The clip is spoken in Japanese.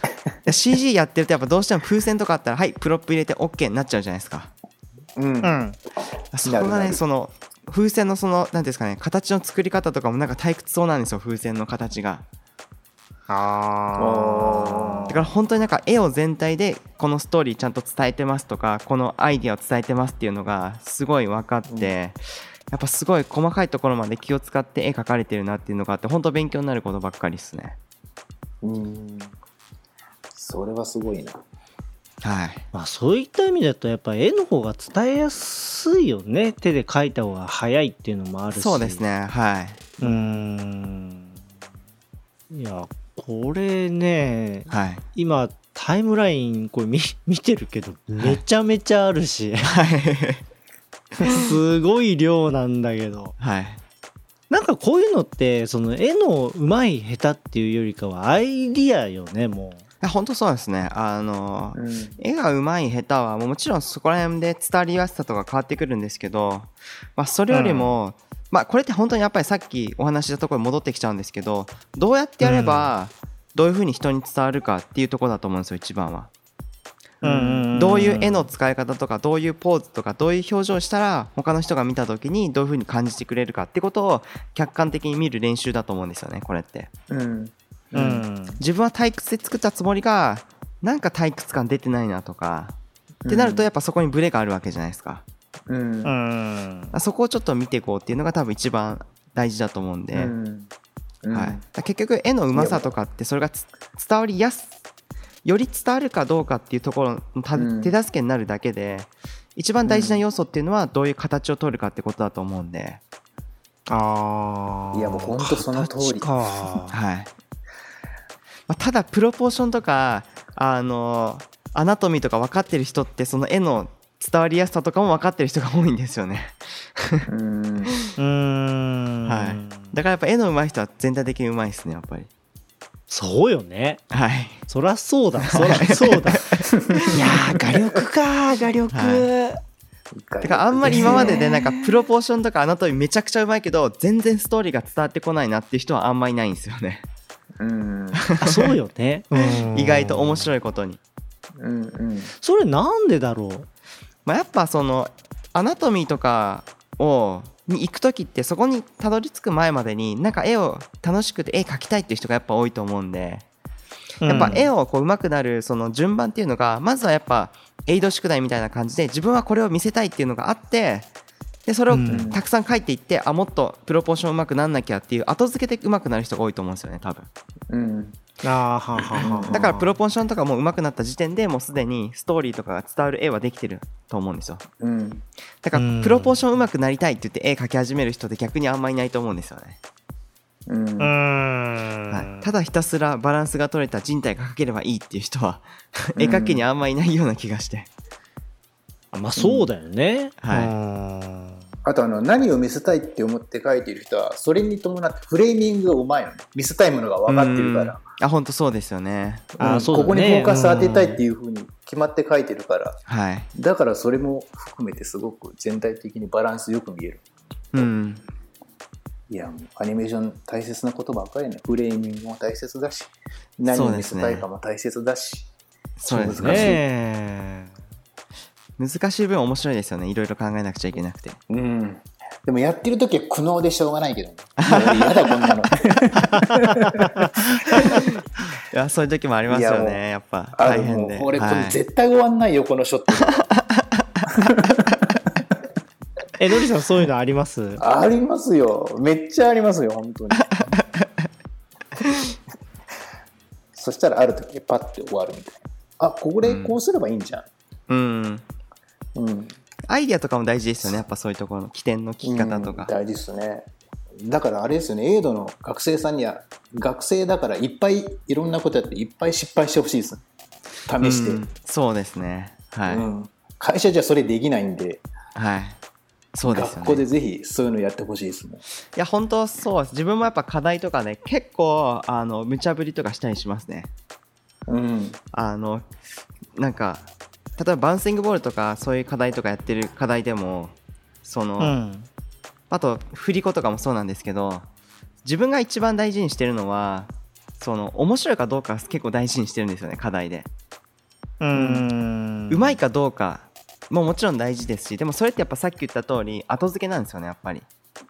で CG やってるとやっぱどうしても風船とかあったらはいプロップ入れて OK になっちゃうじゃないですかうんうんそこながるなねるその風船のその何ていうんですかね形の作り方とかもなんか退屈そうなんですよ風船の形があーだから本当になんか絵を全体でこのストーリーちゃんと伝えてますとかこのアイディアを伝えてますっていうのがすごい分かって、うんやっぱすごい細かいところまで気を使って絵描かれてるなっていうのがあって本当勉強になることばっかりですねうんそれはすごいなはいまあそういった意味だとやっぱ絵の方が伝えやすいよね手で描いた方が早いっていうのもあるしそうですねはいうーんいやこれねはい今タイムラインこれ見 見てるけどめちゃめちゃあるしはい すごい量なんだけどはいなんかこういうのってその絵の上手い下手っていうよりかはアイディアよねもいや本当そうですねあのうん絵が上手い下手はもうもちろんそこら辺で伝わりやすさとか変わってくるんですけど、まあ、それよりも、まあ、これって本当にやっぱりさっきお話ししたところに戻ってきちゃうんですけどどうやってやればどういうふうに人に伝わるかっていうところだと思うんですよ一番は。う、うんどういう絵の使い方とかどういうポーズとかどういう表情をしたら他の人が見た時にどういうふうに感じてくれるかってことを客観的に見る練習だと思うんですよねこれって。うんうん自分は退屈で作ったつもりがなんか退屈感出てないなとかってなるとやっぱそこにブレがあるわけじゃないですか。うんうんそこをちょっと見ていこうっていうのが多分一番大事だと思うんで、うんうんはい、だから結局絵のうまさとかってそれがつ伝わりやすより伝わるかどうかっていうところのたうん手助けになるだけで、一番大事な要素っていうのはどういう形を取るかってことだと思うんで、ああいやもうほんとその通りか はいまあ、ただプロポーションとかあのアナトミーとか分かってる人ってその絵の伝わりやすさとかも分かってる人が多いんですよねうんうーんはだからやっぱ絵の上手い人は全体的に上手いですねやっぱりそうよねはいそらそうだそらそうだいやー画力か画力、はてかあんまり今まででなんかプロポーションとかアナトミーめちゃくちゃうまいけど全然ストーリーが伝わってこないなっていう人はあんまいないんですよねうんあそうよね意外と面い白いことに、うんうんそれなんでだろうまあ、やっぱそのアナトミーとかをに行く時ってそこにたどり着く前までになんか絵を楽しくて絵描きたいっていう人がやっぱ多いと思うんでやっぱ絵ををこう上手くなるその順番っていうのがまずはやっぱエイド宿題みたいな感じで自分はこれを見せたいっていうのがあってでそれをうんたくさん書いていって、あもっとプロポーション上手くなんなきゃっていう後付けで上手くなる人が多いと思うんですよね多分うんあーはははだからプロポポーションとかもう上手くなった時点でもうすでにストーリーとかが伝わる絵はできてると思うんですようんだかうんらプロポーション上手くなりたいって言って絵描き始める人って逆にあんまいないと思うんですよね、うんうーん、はい、ただひたすらバランスが取れた人体が描ければいいっていう人は絵描きにあんまいないような気がして、まあそうだよね、はいうんあとあの何を見せたいって思って書いてる人はそれに伴ってフレーミングがうまいのね見せたいものが分かってるから、あ本当そうですよねあうんそうだねここにフォーカス当てたいっていうふうに決まって書いてるから、はいだからそれも含めてすごく全体的にバランスよく見えるうんいやもうアニメーション大切なことばっかりねフレーミングも大切だし何を見せたいかも大切だし、そうですねねえ難しい分面白いですよねいろいろ考えなくちゃいけなくてうんでもやってる時は苦悩でしょうがない けどねもう嫌だこんなのいやそういう時もありますよいやもねやっぱあ大の変もうで俺こはれい絶対終わんないよこのショットえのりさんそういうのありますありますよ。めっちゃありますよ、本 当に。そしたらある時パッて終わるみたいな。あ、これこうすればいいんじゃん。うんうん。アイディアとかも大事ですよねやっぱそういうところの起点の聞き方とかうん大事ですね。だからあれですよね、エイドの学生さんには、学生だからいっぱいいろんなことやっていっぱい失敗してほしいです。試して。うんそうですねはい、うん会社じゃそれできないんで、はいそうで学すよ校でねぜひそういうのやってほしいですね。いや本当そうです自分もやっぱ課題とかね結構あの無茶ぶりとかしたりしますねうん。あのなんか例えばバウンシングボールとかそういう課題とかやってる課題でもその、うんあと振り子とかもそうなんですけど自分が一番大事にしてるのはその面白いかどうか結構大事にしてるんですよね課題で、うんうまいかどうかももちろん大事ですしでもそれってやっぱさっき言った通り後付けなんですよねやっぱり